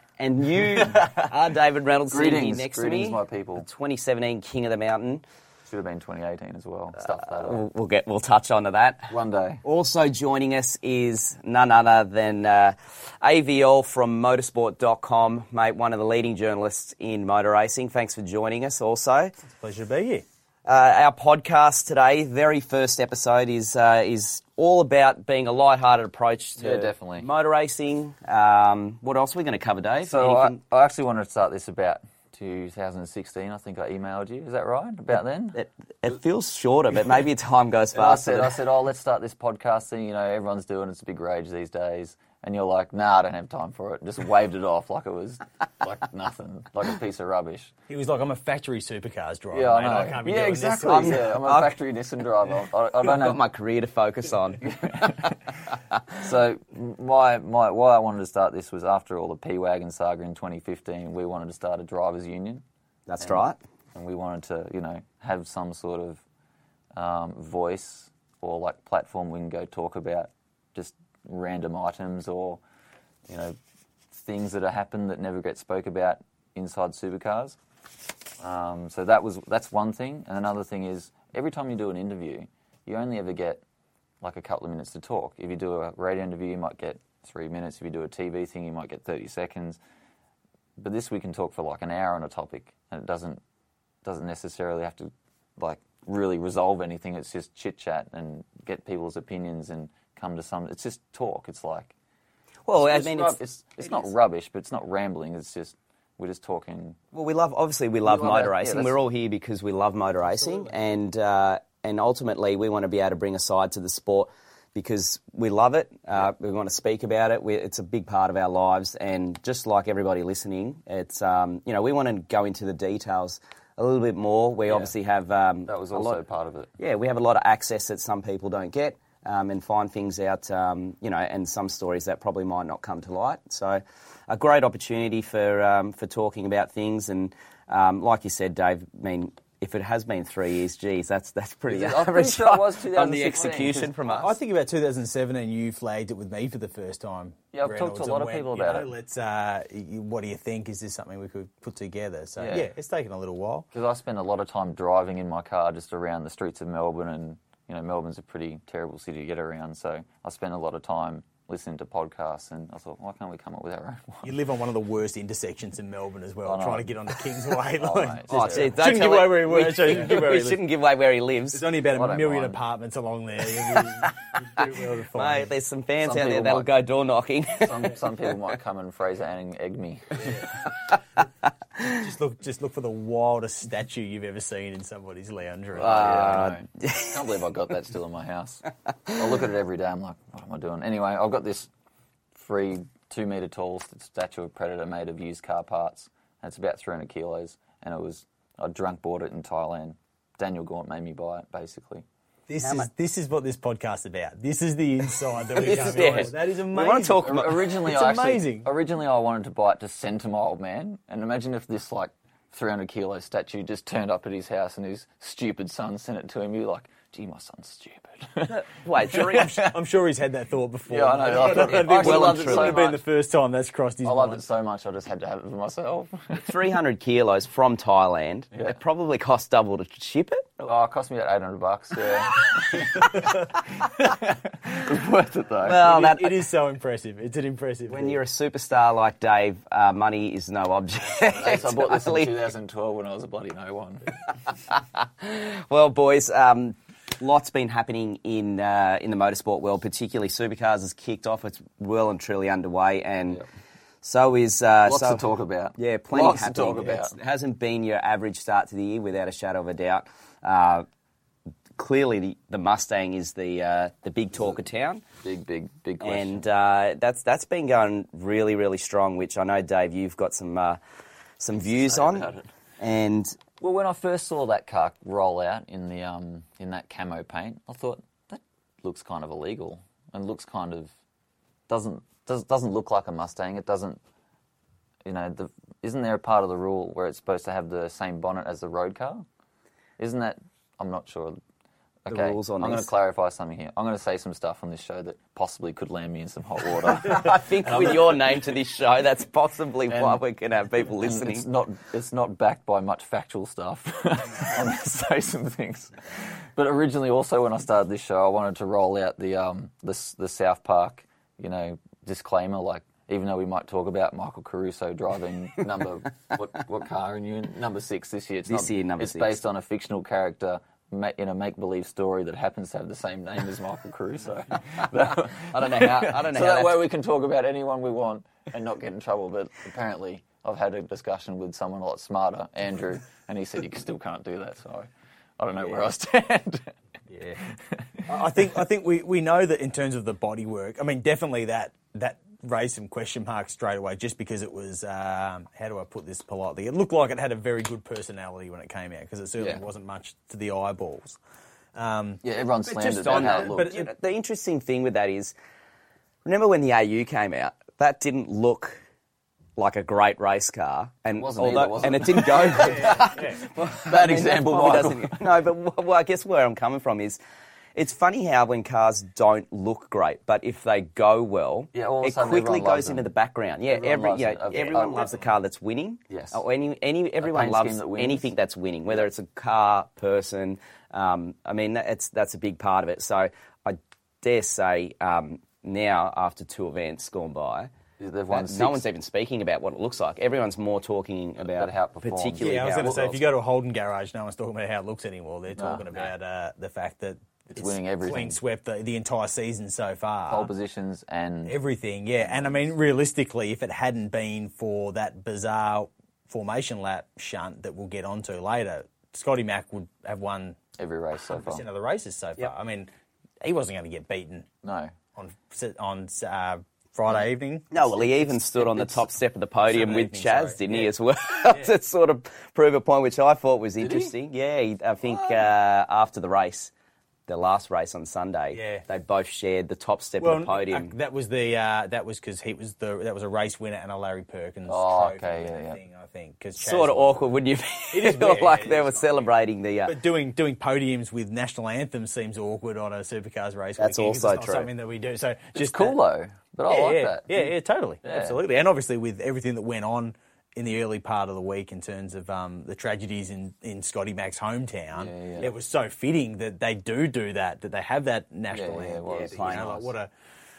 and you are David Reynolds sitting here Greetings, next greetings, to me. my people. The 2017 King of the Mountain. Should have been 2018 as Uh, well. Stuff that up. We'll, we'll get. We'll touch on to that. One day. Also joining us is none other than uh, AVL from motorsport.com, mate, one of the leading journalists in motor racing. Thanks for joining us also. Pleasure to be here. Uh, our podcast today, very first episode, is uh, is all about being a light-hearted approach to Yeah, definitely. motor racing. Um, what else are we going to cover, Dave? So uh, I, Anything- I actually wanted to start this about 2016. I think I emailed you. Is that right? About then? it, it feels shorter, but maybe time goes And I faster. said, I said, oh, let's start this podcast thing. You know, everyone's doing it. it's a big rage these days. And you're like, nah, I don't have time for it. And just waved it off like it was like nothing, like a piece of rubbish. He was like, I'm a factory supercars driver, Yeah, I mate. know. I can't be yeah, doing exactly. this. yeah, I'm a I've- factory Nissan driver. I, I don't I've know got my career to focus on. So my my why I wanted to start this was after all the P wagon saga in 2015, we wanted to start a drivers union, That's right. and we wanted to you know have some sort of um, voice or like platform we can go talk about just random items or you know things that have happened that never get spoke about inside supercars. Um, so that was that's one thing, and another thing is every time you do an interview, you only ever get like a couple of minutes to talk. If you do a radio interview, you might get three minutes. If you do a TV thing, you might get thirty seconds. But this we can talk for like an hour on a topic, and it doesn't doesn't necessarily have to like really resolve anything. It's just chit chat and get people's opinions and come to some. It's just talk. It's like Well, I it's, mean, rub- it's, it's, it's, not rubbish, but it's not rambling. It's just we're just talking. Well, we love obviously we love love motor it. Yeah, racing. that's- We're all here because we love motor racing, and uh, and ultimately we want to be able to bring a side to the sport because we love it. Uh, We want to speak about it. We, it's a big part of our lives, and just like everybody listening, it's um, you know we want to go into the details a little bit more. We obviously have um, That was a lot also part of it. yeah, we have a lot of access that some people don't get um, and find things out, um, you know, and some stories that probably might not come to light. So, a great opportunity for um, for talking about things. And um, like you said, Dave, I mean, if it has been three years, geez, that's that's pretty I'm pretty average sure it was on the 2016, execution 'cause from I us. think about 2017, you flagged it with me for the first time. Yeah, I've talked to a and lot of went, people you about know, it. Let's, uh, you- what do you think? Is this something we could put together? So, Yeah. yeah, it's taken a little while. Because I spend a lot of time driving in my car just around the streets of Melbourne, and you know Melbourne's a pretty terrible city to get around. So I spend a lot of time listening to podcasts, and I thought, why can't we come up with our own one? You live on one of the worst intersections in Melbourne as well, know. trying to get onto Kingsway. like, Oh, just- gee, don't shouldn't tell give away it- where he we works. shouldn't give- we shouldn't give away where he lives. There's only about I a don't million mind. apartments along there. You- you do well to find Mate, it. there's some fans Some out there people that'll might- go door knocking. Some, some people might come and Fraser and egg me. Just look, just look for the wildest statue you've ever seen in somebody's lounge room. Oh, Uh, Yeah, I know. can't believe I got that still in my house. I look at it every day. I'm like, what am I doing? Anyway, I've got this free two meter tall st- statue of Predator made of used car parts, and it's about 300 kilos. And it was I drunk bought it in Thailand. Daniel Gaunt made me buy it, basically. This is this is what this podcast is about. This is the inside that we This come is in it. with. That is We amazing. wanna talk about- Or- Originally, It's I actually- amazing. originally, I wanted to buy it to send to my old man. And imagine if this like 300 kilo statue just turned up at his house, and his stupid son sent it to him. You're like, gee, my son's stupid. Wait, during, I'm sure he's had that thought before. Yeah, I know. I thought- think I actually it loved it wouldn't so have been much. the first time that's crossed his I loved it mind. so much, I just had to have it for myself. 300 kilos from Thailand, it probably costs double to ship it. Oh, it cost me about 800 bucks, yeah. it was worth it, though. Well, Oh, that, It is so impressive. It's an impressive. When you're a superstar like Dave, uh, money is no object. Thanks, I bought this in Only- 2012 when I was a bloody no one. well, boys, um, lots been happening in uh, in the motorsport world, particularly supercars has kicked off. It's well and truly underway, and so is uh, Lots so, to talk about. Yeah, plenty Lots to happening. talk about. It's- It hasn't been your average start to the year, without a shadow of a doubt. Uh, clearly, the, the Mustang is the uh, the big talk of town. Big, big, big question. and uh, that's that's been going really really strong. Which I know, Dave, you've got some uh, some views about on, it. and Well, when I first saw that car roll out in the um, in that camo paint, I thought that looks kind of illegal and looks kind of doesn't does, doesn't look like a Mustang. It doesn't, you know, the, isn't there a part of the rule where it's supposed to have the same bonnet as the road car? Isn't that? I'm not sure. Okay. rules on I'm going this. to clarify something here. I'm going to say some stuff on this show that possibly could land me in some hot water. I think with your name to this show, that's possibly why we can have people And listening. It's not it's not backed by much factual stuff. I'm going to say some things. But originally, also when I started this show, I wanted to roll out the um the S- the South Park, you know, disclaimer. Like, even though we might talk about Michael Caruso driving number what what car and you number six this year. It's This year, number it's six. based on a fictional character. ma- In a make-believe story that happens to have the same name as Michael Caruso, I don't know how. I don't know how. so that that's- way we can talk about anyone we want and not get in trouble. But apparently, I've had a discussion with someone a lot smarter, Andrew, and he said you still can't do that. So I don't know where I stand. Yeah. I I think I think we, we know that in terms of the body work, I mean, definitely that that raised some question marks straight away just because it was, um, how do I put this politely? It looked like it had a very good personality when it came out because it certainly Yeah. wasn't much to the eyeballs. Um, yeah, everyone slandered just about on how that, it but looked. it- You know, the interesting thing with that is, remember when the AU came out? That didn't look like a great race car, and wasn't either, was and it? it didn't go. Bad I mean, that example, probably Michael. doesn't- No, but wh- well, I guess where I'm coming from is, it's funny how when cars don't look great, but if they go well, Yeah, all of a it sudden quickly everyone loves goes into them. the background. Yeah, Everyone every loves yeah, it. Okay. everyone Oh, loves a car that's winning. Yes. or any any everyone paint loves scheme that wins. anything that's winning, whether it's a car, person. Um, I mean, that- it's that's a big part of it. So I dare say um, now after two events gone by. They've won that six. no one's even speaking about what it looks like. Everyone's more talking about, how it performs. particularly yeah, I was how going to it say, if looks. you go to a Holden garage, no one's talking about how it looks anymore. They're talking about uh, the fact that it's, winning everything. clean swept the, the entire season so far. Pole positions and Everything, yeah. And I mean, realistically, if it hadn't been for that bizarre formation lap shunt that we'll get onto later, Scotty Mack would have won every race so far. percent of the races so far. I mean, he wasn't going to get beaten No. on on uh, Friday evening. No, well, he even stood on the it's- top step of the podium Seven with evenings, Chaz, sorry. didn't he, Yeah. as well, to sort of prove a point, which I thought was interesting. Yeah, he, I think uh, after the race, the last race on Sunday, Yeah. they both shared the top step of the podium. uh, that was the uh, that was because he was the that was a race winner and a Larry Perkins Oh, trophy okay, winner yeah, yeah. thing, I think. 'cause Chaz sort of won. awkward, wouldn't you? It is feel weird, like yeah, they it's were not- celebrating the. Uh, But doing doing podiums with national anthems seems awkward on a supercars race. That's weekend 'cause also it's not true. Something that we do. So It's just cool that- though, but I yeah, like yeah, that. Yeah, yeah, totally, absolutely, and obviously with everything that went on in the early part of the week in terms of um, the tragedies in in Scotty Mac's hometown, Yeah, yeah. it was so fitting that they do do that, that they have that national Yeah, yeah, anthem. well, you it's know, nice. like what a